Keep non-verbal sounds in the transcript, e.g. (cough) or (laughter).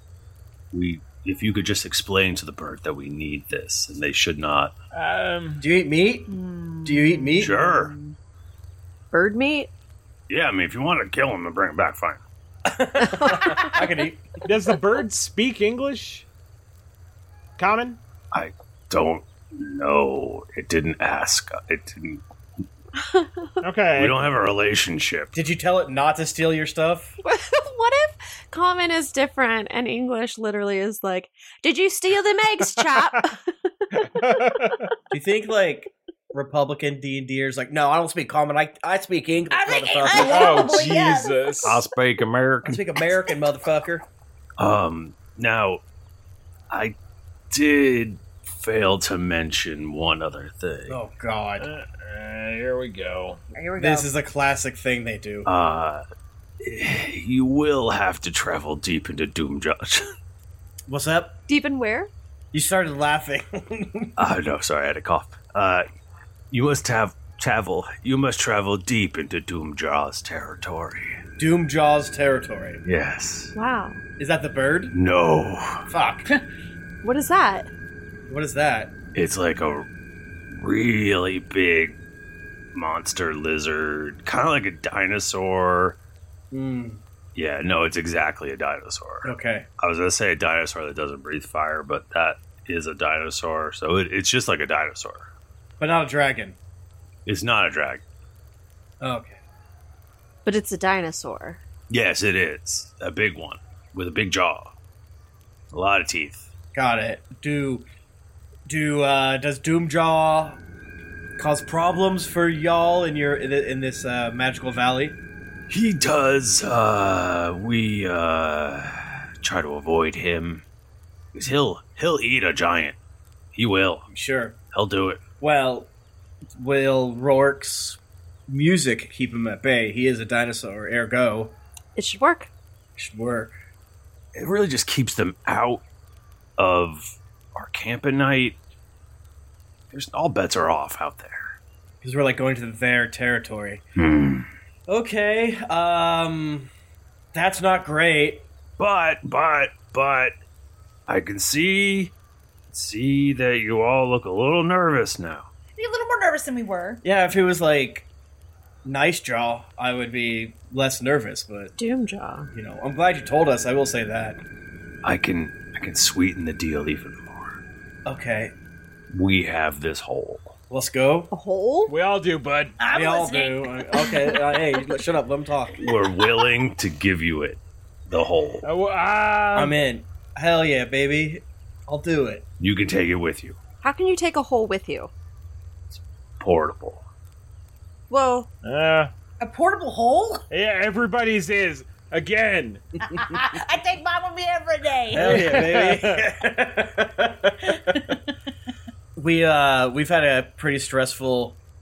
We if you could just explain to the bird that we need this and they should not. Um, Do you eat meat? Do you eat meat? Sure. Bird meat? Yeah, I mean if you want to kill him and bring him back, fine. I can eat. Does the bird speak English? Common? I don't know. It didn't ask. It didn't. Okay. We don't have a relationship. Did you tell it not to steal your stuff? what if common is different and English literally is like, Did you steal them eggs, (laughs) chap? Do you think like Republican D and Ders like, no, I don't speak common. I I speak English, motherfucker. (laughs) (laughs) Oh Jesus! I speak I American. speak American, motherfucker. Um, now, I did fail to mention one other thing. Oh God. Uh, here we go. Here we This is a classic thing they do. Uh, you will have to travel deep into Doom Judge. (laughs) What's up? Deep in where? You started laughing. (laughs) Oh no, sorry, I had a cough. Uh, you must have travel. You must travel deep into Doomjaw's territory. Doomjaw's territory. Yes. Wow. Is that the bird? No. Fuck. What is that? What is that? It's like a really big monster lizard, kind of like a dinosaur. Mm, Yeah, no, it's exactly a dinosaur. okay. I was gonna say a dinosaur that doesn't breathe fire, but that is a dinosaur, so it, it's just like a dinosaur. But not a dragon. It's not a dragon. Okay. But it's a dinosaur. Yes, it is a big one with a big jaw, a lot of teeth. Got it. Do do uh does Doomjaw cause problems for y'all in your in, in this uh, magical valley? He does. Uh, we uh, try to avoid him because he'll he'll eat a giant. He will. Sure. He'll do it. Well, will Rourke's music keep him at bay? He is a dinosaur, ergo It should work. should work. It really just keeps them out of our camp at night. There's all bets are off out there. Because we're like going to their territory. Okay, um, that's not great. But but but I can see see that you all look a little nervous now. Be a little more nervous than we (laughs) were. Yeah, if it was like nice jaw, I would be less nervous. But Doomjaw. you know, I'm glad you told us. I will say that. I can I can sweeten the deal even more. Okay, We have this hole. let's go. A hole? We all do, bud. I'm we all listening. do. Okay, uh, hey, l- shut up. Let him talk. We're willing to give you it. The hole. Uh, well, ah, I'm in. Hell yeah, baby. I'll do it. You can take it with you. How can you take a hole with you? Portable. Well, uh, A portable hole? yeah, everybody's is (laughs) again. I take mine with me every day. Hell yeah, baby. we uh we've had a pretty stressful